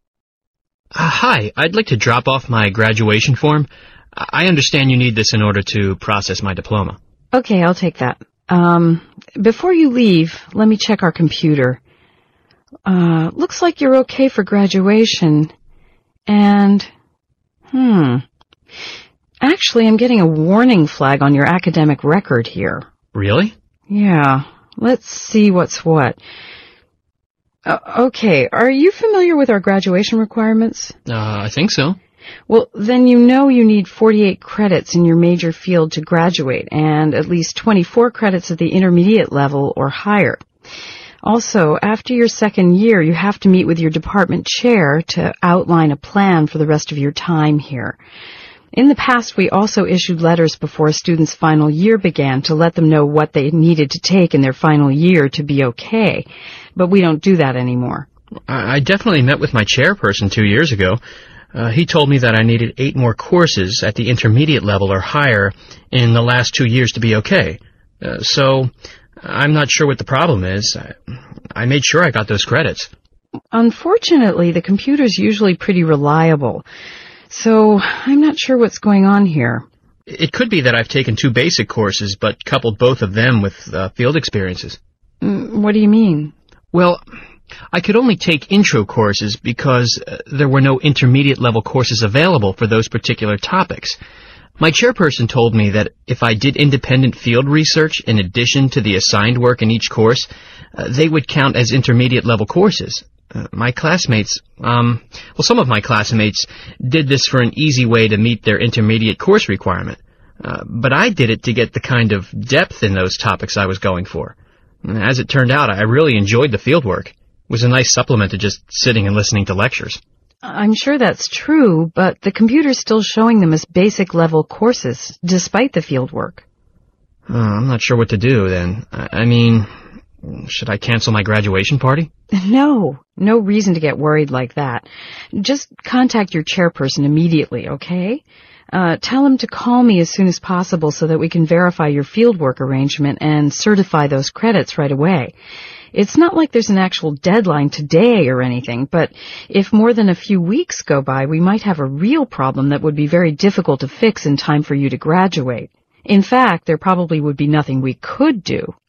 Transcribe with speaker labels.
Speaker 1: Uh, hi, I'd like to drop off my graduation form. I understand you need this in order to process my diploma.
Speaker 2: Okay, I'll take that. Um, before you leave, let me check our computer. Uh, looks like you're okay for graduation. And, hmm. Actually, I'm getting a warning flag on your academic record here.
Speaker 1: Really?
Speaker 2: Yeah. Let's see what's what. Uh, okay, are you familiar with our graduation requirements?
Speaker 1: Uh, I think so.
Speaker 2: Well, then you know you need 48 credits in your major field to graduate and at least 24 credits at the intermediate level or higher. Also, after your second year, you have to meet with your department chair to outline a plan for the rest of your time here. In the past, we also issued letters before a student's final year began to let them know what they needed to take in their final year to be okay. But we don't do that anymore.
Speaker 1: I definitely met with my chairperson two years ago. Uh, he told me that I needed eight more courses at the intermediate level or higher in the last two years to be okay. Uh, so, I'm not sure what the problem is. I, I made sure I got those credits.
Speaker 2: Unfortunately, the computer's usually pretty reliable. So, I'm not sure what's going on here.
Speaker 1: It could be that I've taken two basic courses, but coupled both of them with uh, field experiences.
Speaker 2: Mm, what do you mean?
Speaker 1: Well, I could only take intro courses because uh, there were no intermediate level courses available for those particular topics. My chairperson told me that if I did independent field research in addition to the assigned work in each course, uh, they would count as intermediate level courses. Uh, my classmates, um, well, some of my classmates did this for an easy way to meet their intermediate course requirement. Uh, but I did it to get the kind of depth in those topics I was going for. As it turned out, I really enjoyed the fieldwork. It was a nice supplement to just sitting and listening to lectures.
Speaker 2: I'm sure that's true, but the computer's still showing them as basic level courses, despite the fieldwork.
Speaker 1: Uh, I'm not sure what to do then. I, I mean, should I cancel my graduation party?
Speaker 2: No, no reason to get worried like that. Just contact your chairperson immediately, okay? Uh, tell him to call me as soon as possible so that we can verify your fieldwork arrangement and certify those credits right away. It's not like there's an actual deadline today or anything, but if more than a few weeks go by, we might have a real problem that would be very difficult to fix in time for you to graduate. In fact, there probably would be nothing we could do.